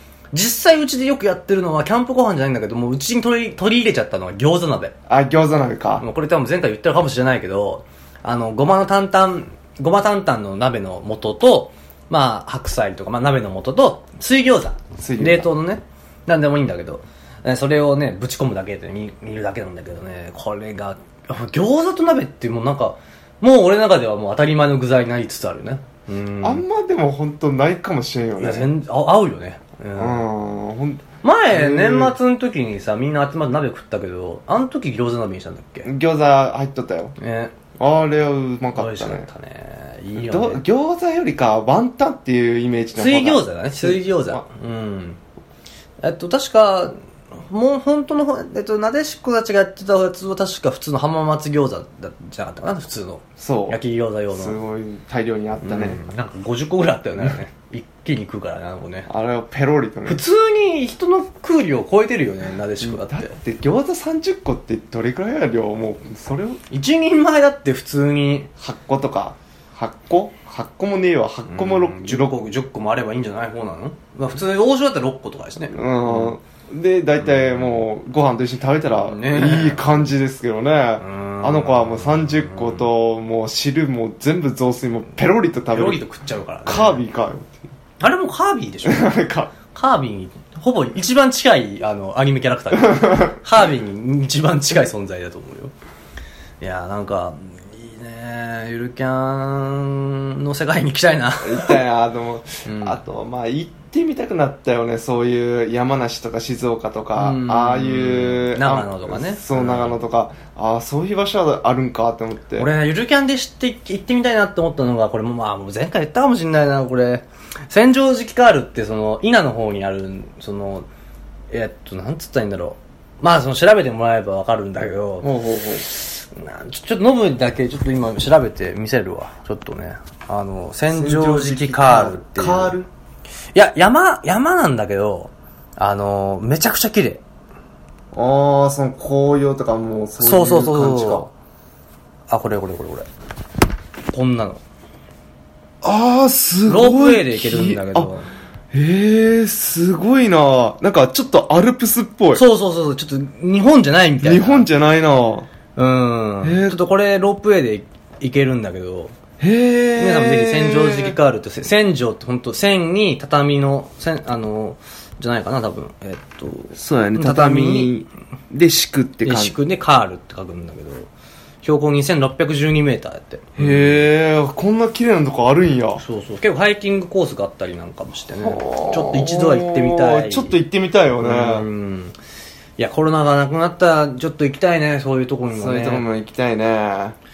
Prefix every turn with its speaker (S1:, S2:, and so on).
S1: 実際うちでよくやってるのはキャンプご飯じゃないんだけどもううちに取り取り入れちゃったのは餃子鍋
S2: あ餃子鍋か
S1: もうこれ多分前回言ってるかもしれないけどあのごまの担々ごま担々の鍋の素とまあ白菜とか、まあ、鍋の素と水餃
S2: 水餃
S1: 子
S2: 子
S1: 冷凍のねなんでもいいんだけどえそれをねぶち込むだけで煮煮るだけなんだけどねこれがあ餃子と鍋ってもうなんかもう俺の中ではもう当たり前の具材になりつつあるねうん
S2: あんまでも本当ないかもしれんよ
S1: いや
S2: ね
S1: 全然あ合うよねうん
S2: うんほん
S1: 前
S2: うん
S1: 年末の時にさみんな集まって鍋食ったけどあの時餃子鍋にしたんだっけ
S2: 餃子入っとったよ
S1: ね
S2: あれはうま
S1: 美
S2: かっ
S1: 味したかっ
S2: ね
S1: たねいい
S2: ど
S1: よね
S2: 餃子よりかワンタンっていうイメージの方
S1: 水
S2: が
S1: 餃子だね水餃
S2: あ
S1: 子うんえっと確かもう本当のほえっとなでしこたちがやってたやつは確か普通の浜松餃子だじゃなかったかな普通の
S2: そう
S1: 焼き餃子用の
S2: すごい大量にあったね、
S1: うんなんか50個ぐらいあったよねあれね 一気に食うからねあの子ね
S2: あれをペロリとね
S1: 普通に人の食う量を超えてるよねなでしこだっ
S2: だってて餃子30個ってどれくらいの量もうそれを
S1: 一人前だって普通に
S2: 8個とか8個8個もねえわ8個も
S1: うん
S2: 6
S1: 10
S2: 16
S1: 個
S2: 個
S1: 10個もあればいいんじゃない方なのまあ普通に王将だったら6個とかですね
S2: うんで大体もうご飯と一緒に食べたら
S1: ねえ
S2: いい感じですけどね
S1: ん
S2: あの子はもう30個ともう汁も全部雑炊もペロリと
S1: ペ
S2: 食
S1: ロ
S2: べ
S1: リと
S2: る
S1: 食っちゃうからね
S2: カービィかよ っ
S1: あれもカービィでしょ
S2: てなんか
S1: カービィに、ほぼ一番近い、あの、アニメキャラクター。カービィに一番近い存在だと思うよ。いやーなんか、いいねーゆるキャンの世界に行きたいな。
S2: みたいなでも、
S1: うん
S2: あとまあ行ってみたくなったよねそういう山梨とか静岡とか、
S1: うん
S2: ああいう
S1: 長野とかね
S2: あそう長野とか、ああそういう場所はあるんかって思って
S1: 俺ね、ゆるキャンで知って、行ってみたいなって思ったのが、これもまあ、もう前回言ったかもしんないな、これ。戦場時期カールって、その、稲の方にある、その、えっと、なんつったらいいんだろう。まあ、その、調べてもらえばわかるんだけど、
S2: ほうほうほう
S1: なちょちょっとノブだけちょっと今調べて見せるわちょっとねあの千畳敷カールっていう
S2: カール
S1: いや山山なんだけどあのめちゃくちゃ綺麗
S2: ああその紅葉とかもうそういう
S1: そう
S2: 感じか
S1: そうそうそうあこれこれこれこれこんなの
S2: ああすごい
S1: ロープウェイで行けるんだけど
S2: あへえすごいななんかちょっとアルプスっぽい
S1: そうそうそうそうちょっと日本じゃないみたいな
S2: 日本じゃないな
S1: うん、
S2: へー
S1: ちょっとこれロープウェイで行けるんだけど
S2: へえ
S1: 皆さんもぜひ千畳敷カールってせ千畳って本当千に畳の千あのじゃないかな多分えっと
S2: そうやね
S1: 畳に
S2: 畳で敷くって感じ
S1: 石区でカールって書くんだけど標高2612メーターやって
S2: へえこんな綺麗なとこあるんや
S1: そうそう結構ハイキングコースがあったりなんかもしてねちょっと一度は行ってみたい
S2: ちょっと行ってみたいよ
S1: う
S2: ね
S1: んいやコロナがなくなったらちょっと行きたいねそういうとこにもね
S2: そういうとこも行きたいね